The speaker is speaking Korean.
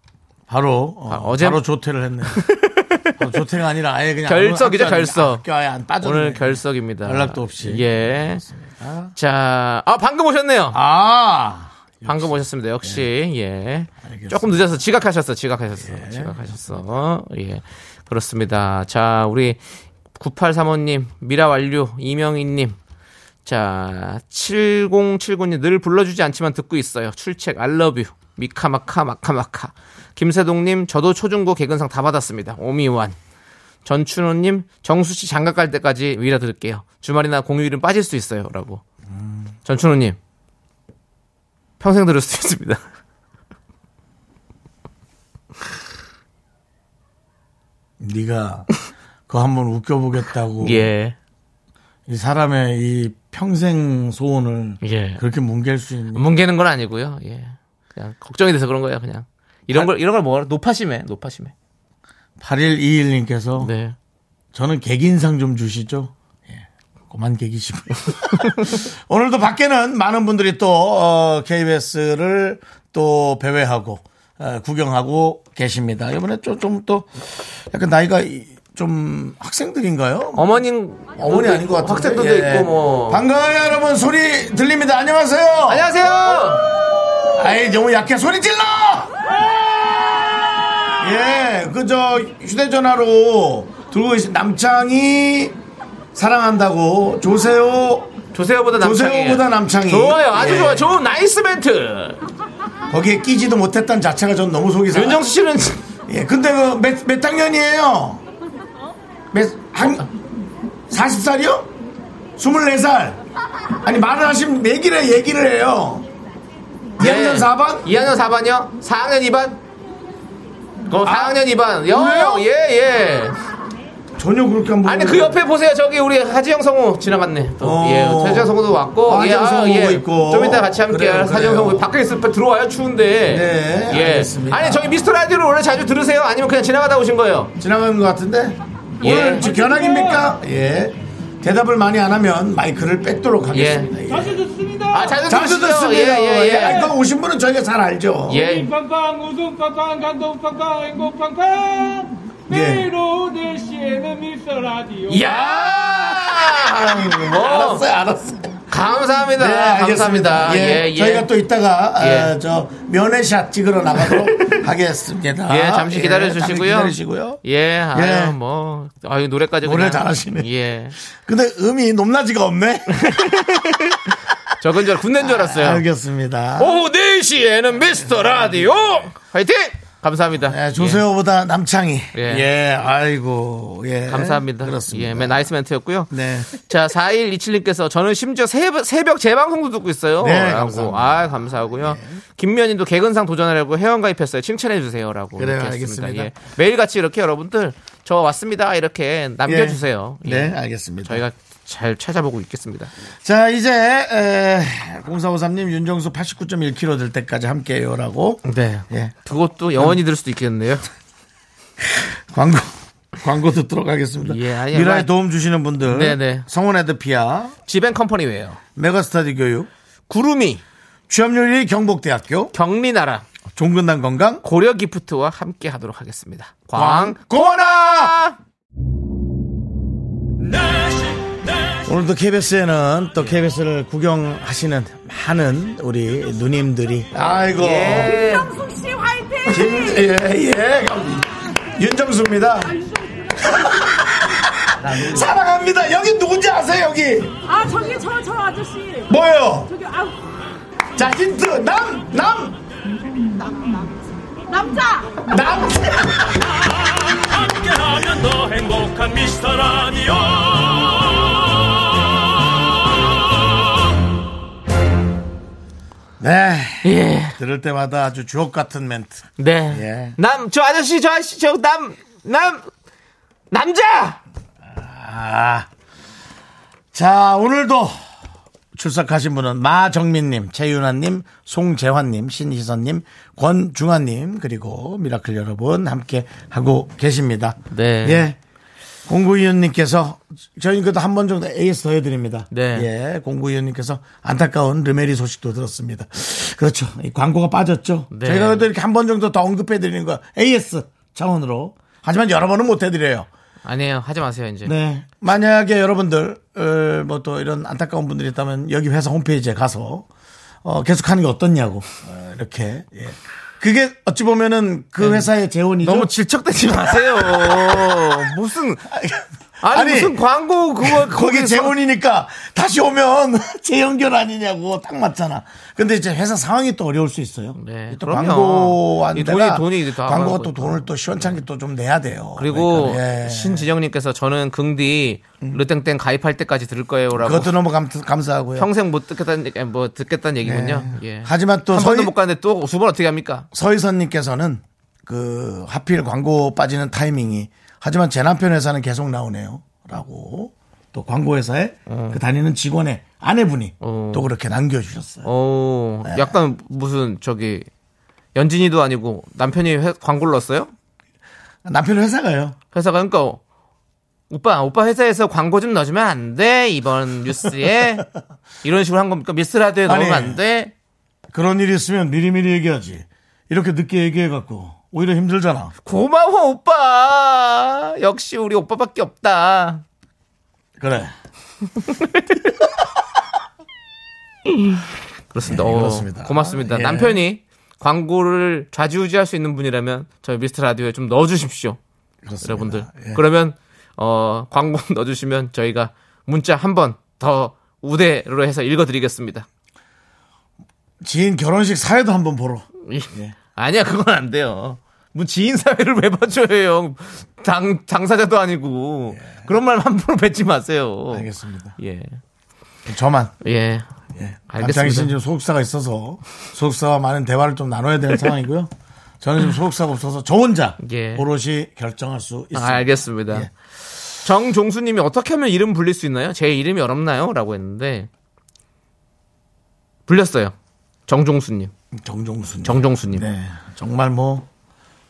바로 어, 아, 어제- 바로 조퇴를 했네요. 바로 조퇴가 아니라 아예 그냥 결석이죠, 학교 안- 결석. 학교 아예 안 빠졌네. 오늘 결석입니다. 연락도 없이. 예. 자, 아, 방금 오셨네요. 아 방금 오셨습니다. 역시, 예. 알겠습니다. 예. 조금 늦어서 지각하셨어, 지각하셨어. 지각하셨어. 예. 그렇습니다. 자, 우리 9835님, 미라 완료, 이명희님. 자, 7079님, 늘 불러주지 않지만 듣고 있어요. 출첵, 알러뷰, 미카마카, 마카마카. 김세동님, 저도 초중고 개근상 다 받았습니다. 오미완. 전춘호님, 정수씨 장가 갈 때까지 위라 드릴게요. 주말이나 공휴일은 빠질 수 있어요. 라고. 음. 전춘호님, 평생 들을 수 있습니다. 네가 그거 한번 웃겨보겠다고 예. 이 사람의 이 평생 소원을 예. 그렇게 뭉갤 수 있는 뭉개는 건 아니고요. 예. 그냥 걱정이 돼서 그런 거예요, 그냥. 이런 걸 이런 걸 뭐라 노파심해. 노파심해. 8121님께서 네. 저는 객인상 좀 주시죠. 예. 그만 객이시고요. 오늘도 밖에는 많은 분들이 또 어, KBS를 또 배회하고 어, 구경하고 계십니다. 이번에 좀좀 또 약간 나이가 이- 좀 학생들인가요? 뭐 어머님 네, 어머니 아닌 것 같은데. 학생들도 예. 있고 뭐. 반가워요, 여러분. 소리 들립니다. 안녕하세요. 안녕하세요. 아이 너무 약해 소리 질러! 아! 예, 그 저 휴대전화로 들고 계신 남창이 사랑한다고 조세호 조세호보다 남창이. 조세호보다 남창이 좋아요. 아주 예. 좋아요. 좋은 나이스 멘트. 거기에 끼지도 못했던 자체가 전 너무 속이 상해. 윤정수 씨는 예, 근데 그몇몇 학년이에요? 몇한 40살이요? 24살. 아니 말을 하시면 얘기를 해, 얘기를 해요. 2학년 4반? 2학년 네. 예. 4반이요? 4학년 2반? 어, 아. 4학년 2반. 요, 그래요? 예, 예. 전혀 그렇게 안 보고. 아니 그 옆에 보세요 저기 우리 하지영 성우 지나갔네 또. 어. 예 하지영 성우도 왔고 예, 아, 하지영 성우 오고 있고. 좀 이따 같이 함께 그래요, 하지영 그래요. 성우 밖에 있을 때 들어와요 추운데 네, 예 알겠습니다. 아니 저희 미스터 라디오를 원래 자주 들으세요 아니면 그냥 지나가다 오신 거예요 지나가는 것 같은데 예. 오늘 지- 견학입니까? 예 대답을 많이 안 하면 마이크를 뺏도록 하겠습니다 예. 아 자주, 자주 들으시죠? 듣습니다 예, 예, 예. 예, 아니, 그거 오신 분은 저희가 잘 알죠 예. 빵빵 우동 빵빵 감동 빵빵 행복 빵빵 예. 이야! 뭐, 알았어요, 알았어요. 감사합니다. 네, 알겠습니다. 감사합니다. 예, 저희가 또 이따가 예. 아, 저 면회샷 찍으러 나가도록 하겠습니다. 예, 잠시 기다려 잠시 주시고요. 기다리시고요. 예, 예. 아유, 뭐, 아유, 노래까지 노래 그냥. 잘하시네. 예. 근데 음이 높낮이가 없네. 적은 줄, 군낸 줄 아, 알았어요. 알겠습니다. 오후 4시에는 미스터 라디오! 화이팅! 감사합니다. 예, 조세호보다 남창희. 예. 예. 아이고. 예. 예, 감사합니다. 그렇습니다. 예, 맨 나이스 멘트였고요. 네. 자, 4127님께서 저는 심지어 새벽, 새벽 재방송도 듣고 있어요. 네, 라고. 감사합니다. 네. 아, 감사하고요. 김면님도 개근상 도전하려고 회원가입했어요. 칭찬해주세요. 라고. 그래요, 이렇게 했습니다. 알겠습니다. 예. 매일같이 이렇게 여러분들 저 왔습니다. 이렇게 남겨주세요. 예. 예. 네, 알겠습니다. 저희가 잘 찾아보고 있겠습니다. 자, 이제 에, 0453님 윤정수 89.1kg 될 때까지 함께해요라고. 네. 예. 그것도 영원히 들 수도 있겠네요. 광고 광고 듣도록 하겠습니다. 예, 아니요. 미라에 아니. 도움 주시는 분들. 네, 네. 성원에드피아, 지벤컴퍼니웨어. 메가스터디 교육, 구름이, 취업률 1위 경북대학교, 경리나라, 종근당 건강, 고려기프트와 함께 하도록 하겠습니다. 광. 광고나. 내시 내시 오늘도 KBS에는 또 KBS를 구경하시는 많은 우리 누님들이 아이고 예. 김예예 윤정수입니다. 사랑합니다. 여기 누군지 아세요 여기 아 저기 저 저 아저씨 뭐요? 저기 아 자 힌트 남남 남자 남. 함께하면 더 행복한 미스터 라디오 네 예. 들을 때마다 아주 주옥 같은 멘트. 네. 예. 남 저 아저씨 저 아저씨 저 남 남 남자. 아. 자, 오늘도 출석하신 분은 마정민님, 최윤아님, 송재환님, 신희선님, 권중환님, 그리고 미라클 여러분 함께 하고 계십니다. 네. 예. 공구위원님께서 저희 그래도 한 번 정도 AS 더 해드립니다. 네. 예. 공구위원님께서 안타까운 르메리 소식도 들었습니다. 그렇죠. 이 광고가 빠졌죠. 네. 저희가 그래도 이렇게 한 번 정도 더 언급해드리는 거 AS 차원으로. 하지만 여러 번은 못 해드려요. 아니에요. 하지 마세요 이제. 네. 만약에 여러분들 뭐 또 이런 안타까운 분들이 있다면 여기 회사 홈페이지에 가서 어, 계속하는 게 어떻냐고 어, 이렇게 예. 그게 어찌 보면은 그 회사의 재원이죠. 네. 너무 질척대지 마세요. 무슨 아니, 아니, 그러니까, 무슨 광고 그거 거기 거기서- 재원이니까 다시 오면 재연결 아니냐고 딱 맞잖아. 근데 이제 회사 상황이 또 어려울 수 있어요. 네, 또 그럼요. 광고 이 안 돈이- 돼가 돈이 이제 다 광고가 가고 또 돈을 또 시원찮게 또 좀 내야 돼요. 그리고 그러니까, 예. 음. 신진영님께서 저는 긍디 르땡땡 가입할 때까지 들을 거예요라고 그것도 너무 감, 감사하고요. 평생 못 듣겠다는 얘기- 뭐 듣겠다는 얘기군요. 예. 하지만 또 한 번도 서희- 못 가는데 또 두 번 어떻게 합니까? 서희선님께서는 그 하필 광고 빠지는 타이밍이 하지만 제 남편 회사는 계속 나오네요라고 또 광고 회사에 그 다니는 직원의 아내분이 어. 또 그렇게 남겨주셨어요. 어, 네. 약간 무슨 저기 연진이도 아니고 남편이 회- 광고를 넣었어요? 남편 회사가요. 회사가 그러니까 오빠 오빠 회사에서 광고 좀 넣어주면 안 돼 이번 뉴스에 이런 식으로 한 겁니까 미스 라디오에 아니. 넣으면 안돼 그런 일이 있으면 미리미리 얘기하지. 이렇게 늦게 얘기해갖고 오히려 힘들잖아. 고마워 오빠 역시 우리 오빠밖에 없다 그래. 그렇습니다 네, 어, 그렇습니다. 고맙습니다 예. 남편이 광고를 좌지우지할 수 있는 분이라면 저희 미스터 라디오에 좀 넣어주십시오 그렇습니다. 여러분들 예. 그러면 어 광고 넣어주시면 저희가 문자 한 번 더 우대로 해서 읽어드리겠습니다 지인 결혼식 사회도 한번 보러. 예. 아니야 그건 안 돼요. 뭐 지인 사회를 왜 봐줘요? 당 당사자도 아니고 그런 말 함부로 뱉지 마세요. 예. 알겠습니다. 예, 저만. 예, 예. 알겠습니다. 남창희 씨는 지금 소속사가 있어서 소속사와 많은 대화를 좀 나눠야 되는 상황이고요. 저는 지금 소속사가 없어서 저 혼자 예. 오롯이 결정할 수 아, 있습니다. 알겠습니다. 예. 정종수님이 어떻게 하면 이름 불릴 수 있나요? 제 이름이 어렵나요?라고 했는데 불렸어요. 정종수님, 정종순. 정종수님. 네. 정말 뭐